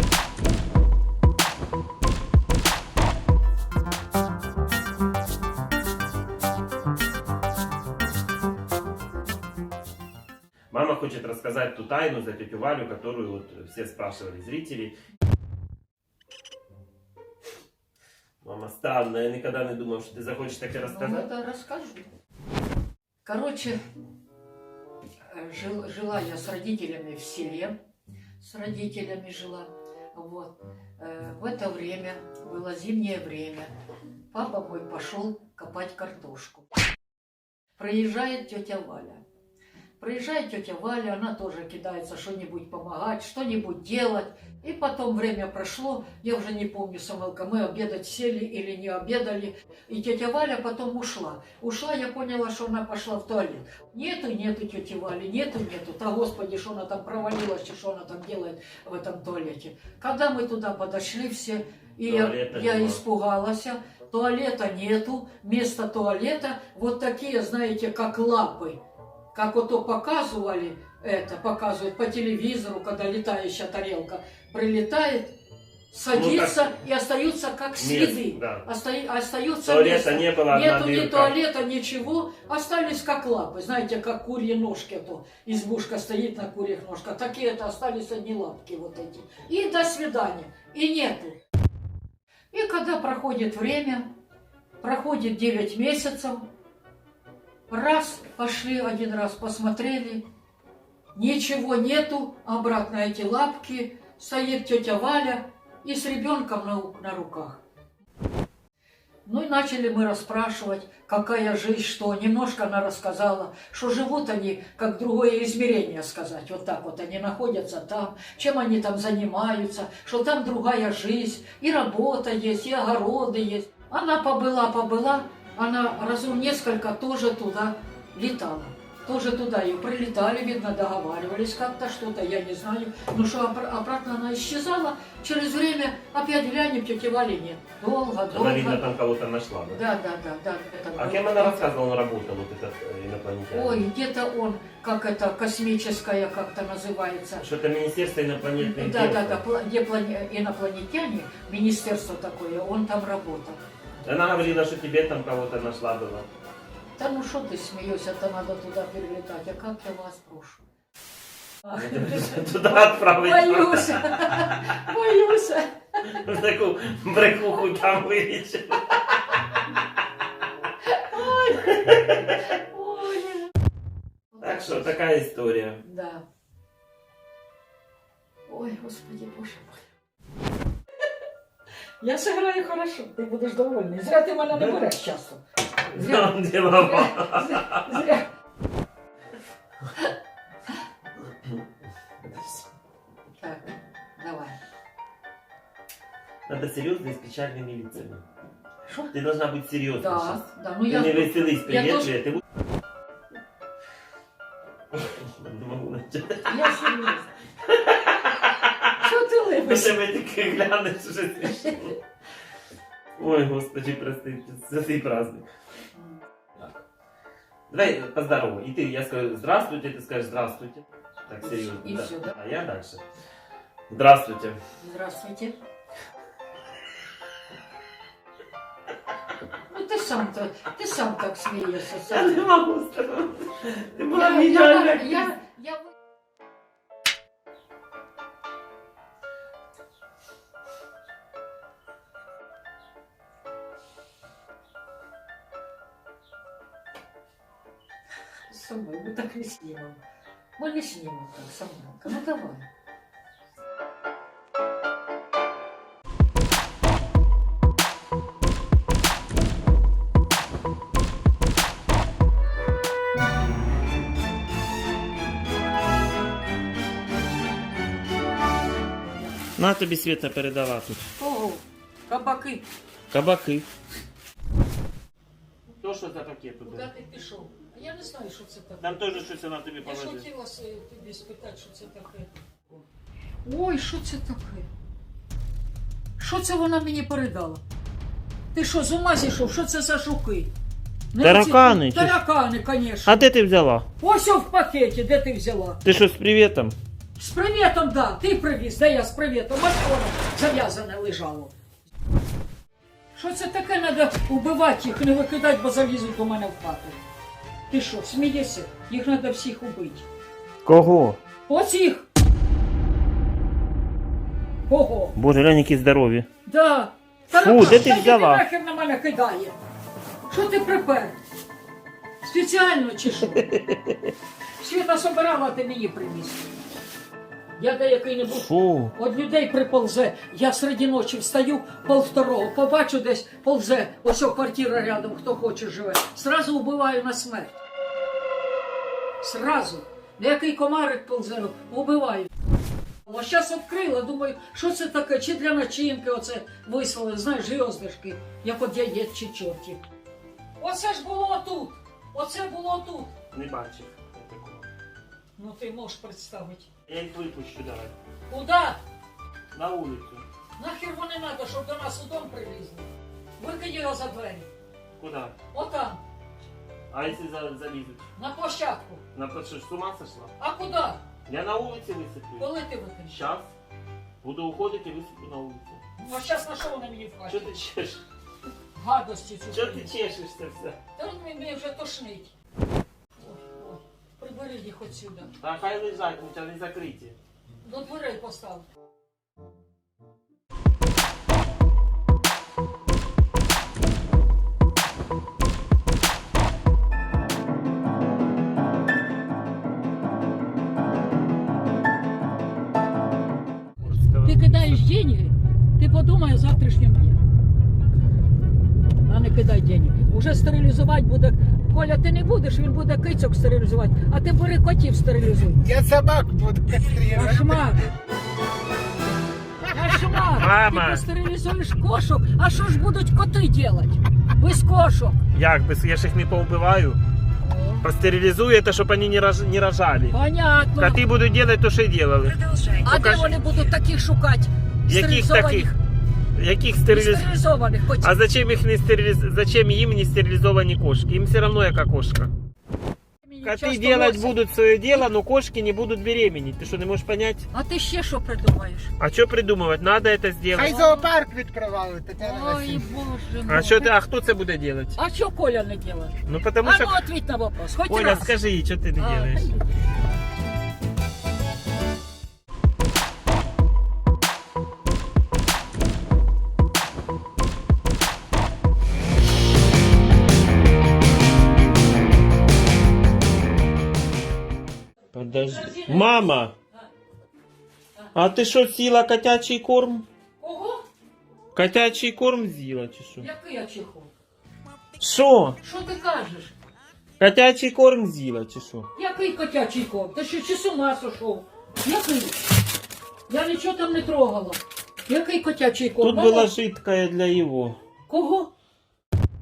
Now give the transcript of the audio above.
Хочет рассказать ту тайну за тетю Валю, которую вот все спрашивали зрители. Мама, странно, я никогда не думав, що ти захочеш таке Ну, розказати. это расскажу. Короче, жил- жила я с родителями в селе, с родителями жила. Вот. Э, В это время, было зимнее время, папа мой пошел копать картошку. Приезжает тетя Валя. Приезжает тетя Валя, она тоже кидается что-нибудь помогать, что-нибудь делать. И потом время прошло, я уже не помню, Самвелка, мы обедать сели или не обедали. И тетя Валя потом ушла. Ушла, я поняла, что она пошла в туалет. Нету, нету тети Вали, нету, нету. Да господи, что она там провалилась, что она там делает в этом туалете. Когда мы туда подошли все, и я, Туалета я нема. испугалась, туалета нету, вместо туалета вот такие, знаете, как лапы. Как вот то показывали, это показывают по телевизору, когда летающая тарелка прилетает, садится и остаются как следы. Мест, да. Оста- остаются Туалета место. не было, Нету ни туалета, ничего. Остались как лапы. Знаете, как курьи ножки. То избушка стоит на курьих ножках. Такие это остались одни лапки вот эти. И до свидания. И нету. И когда проходит время, проходит 9 месяцев, раз пошли один раз посмотрели, ничего нету, обратно эти лапки, стоит тетя Валя и с ребенком на, на руках. Ну и начали мы расспрашивать, какая жизнь, что. Немножко она рассказала, что живут они, как другое измерение сказать. Вот так вот они находятся там, чем они там занимаются, что там другая жизнь, и работа есть, и огороды есть. Она побыла, побыла, она разум несколько тоже туда летала. Тоже туда ее прилетали, видно, договаривались как-то что-то, я не знаю. Ну что, обра- обратно она исчезала. Через время опять глянем, тети Вали нет. Долго, долго. Она, видно, там кого-то нашла. Да? Да, да, да, да. это А кем она рассказывала, он работал, вот этот э, инопланетянин? Ой, где-то он, как это, космическая как-то называется. Что-то Министерство инопланетных Да, дел. да, да, где плане- инопланетяне, министерство такое, он там работал. Она говорила, что тебе там кого-то нашла была. Да ну что ты смеешься, это надо туда перелетать. А как я вас прошу? Ну, туда отправить. Боюсь. Боюсь. Таку брекуху там вылечили. Так что, такая история. Да. Ой, Господи Боже. Я ще граю хорошо, ти будеш довольний. Зря ти мене не береш часу. Зря. Там ділова. Зря. Зря. Так, давай. Надо серьезно и с печальными лицами. Шо? Ты должна быть серьезной Да, сейчас. да, ну Ты я... не веселись, Я привет, тоже- Ты будешь... Не могу начать. Я серйозно. Що ти Ти себе таки глянеш, вже смішно. Ой, господи, прости, за цей праздник. Давай поздоровай. И ты, я скажу здравствуйте, ты скажешь здравствуйте. Так, серьезно. и да. всё, да? А я дальше. Здравствуйте. Здравствуйте. Ну ты сам-то, ты сам так смеешься. Я не Сам. могу с тобой. Ты была Я, я, я, я... С собой мы так не снимем. Мы не снимем так, Самвелка. Ну давай. На тобі Света передала тут. Ого, кабаки. Кабаки. То що за пакет Куди ти пішов? Я не знаю, що це таке. Там теж щось вона тобі Я ж положила. хотіла с- тобі спитати, що це таке. Ой, що це таке? Що це вона мені передала? Ти що, з ума зійшов? Що це за жуки? Не Таракани, оці- чи? Таракани, звісно. А де ти взяла? Ось о в пакеті, де ти взяла? Ти що з привітом? З привітом, да, ти привіз, де я з привітом, ось воно зав'язане лежало. Що це таке треба убивати їх, не викидати, бо залізуть у мене в хату. Ти що, смієшся? Їх треба всіх убити. Кого? Оцих! Кого? Боже, глянь, які здорові. Да. Фу, де ти та взяла? нахер на мене кидає. Що ти припер? Спеціально чи що? Світа собирала, а ти мені приніс. Я деякий-небудь Фу. От людей приползе. Я серед ночі встаю пол второго, побачу десь ползе, ось о, квартира рядом, хто хоче живе. Сразу вбиваю на смерть. Сразу. Який комарик ползе, вбиваю. А зараз відкрила, думаю, що це таке? Чи для начинки оце вислали, знаєш, зв'язки, як от яєць чи чортів. Оце ж було тут. Оце було тут. Не бачив. такого. Ну ти можеш представити. Я їх випущу давай. Куда? На вулицю. Нахер вони треба, щоб до нас у дом прилізли. Викинь його за двері. Куди? Отам, А якщо за, залізуть? на площадку. На що, з ума сошла? А куди? Я на вулиці висиплю. Коли ти викинеш? Щас. Буду уходити і висиплю на вулицю. Ну, а зараз на що вони мені в Що хаті? ти чешеш? Гадості цю. Що ти чешешся все? Та він мені вже тошнить. Ой, ой. Прибери їх отсюда. Та хай лежать, у тебе не закриті. До дверей постав. стерилізувати буде. Коля, ти не будеш, він буде кицьок стерилізувати, а ти бери котів стерилізуй. Я собак буду кастрировать. Кошмар. Кошмар. Мама. Ти стерилізуєш кошок, а що ж будуть коти делать? Без кошок. Як без я ж їх не поубиваю. Простерилізує, це, щоб вони не, рож... не рожали. Понятно. Коти будуть робити те, що й робили. А де вони будуть таких шукати? Яких Стерилізованих? таких? Яких стериліз... Стерилізованих хоча. А зачем їх не стериліз... зачем їм не стерилізовані кошки? Їм все равно яка кошка. Коты делать будут свое дело, но кошки не будут беременеть. Ты что, не можешь понять? А ты ще что придумаешь А что придумывать? Надо это Хай сделать. зоопарк відкривали, Ой, боже мой. А что ты, а кто это будет делать? А що Коля не делає? Ну потому А ну ответь на вопрос, хоть Оля, раз. скажи ей, что ты не А, делаешь. Подожди. Мама! А ти що з'їла котячий корм? Кого? Котячий корм з'їла чи що? Який я чехол? Що? Що ти кажеш? Котячий корм з'їла чи що? Який котячий корм? Ти що чи з ума сошов? Який? Я нічого там не трогала. Який котячий корм? Тут Мама, була жидкая для його. Кого?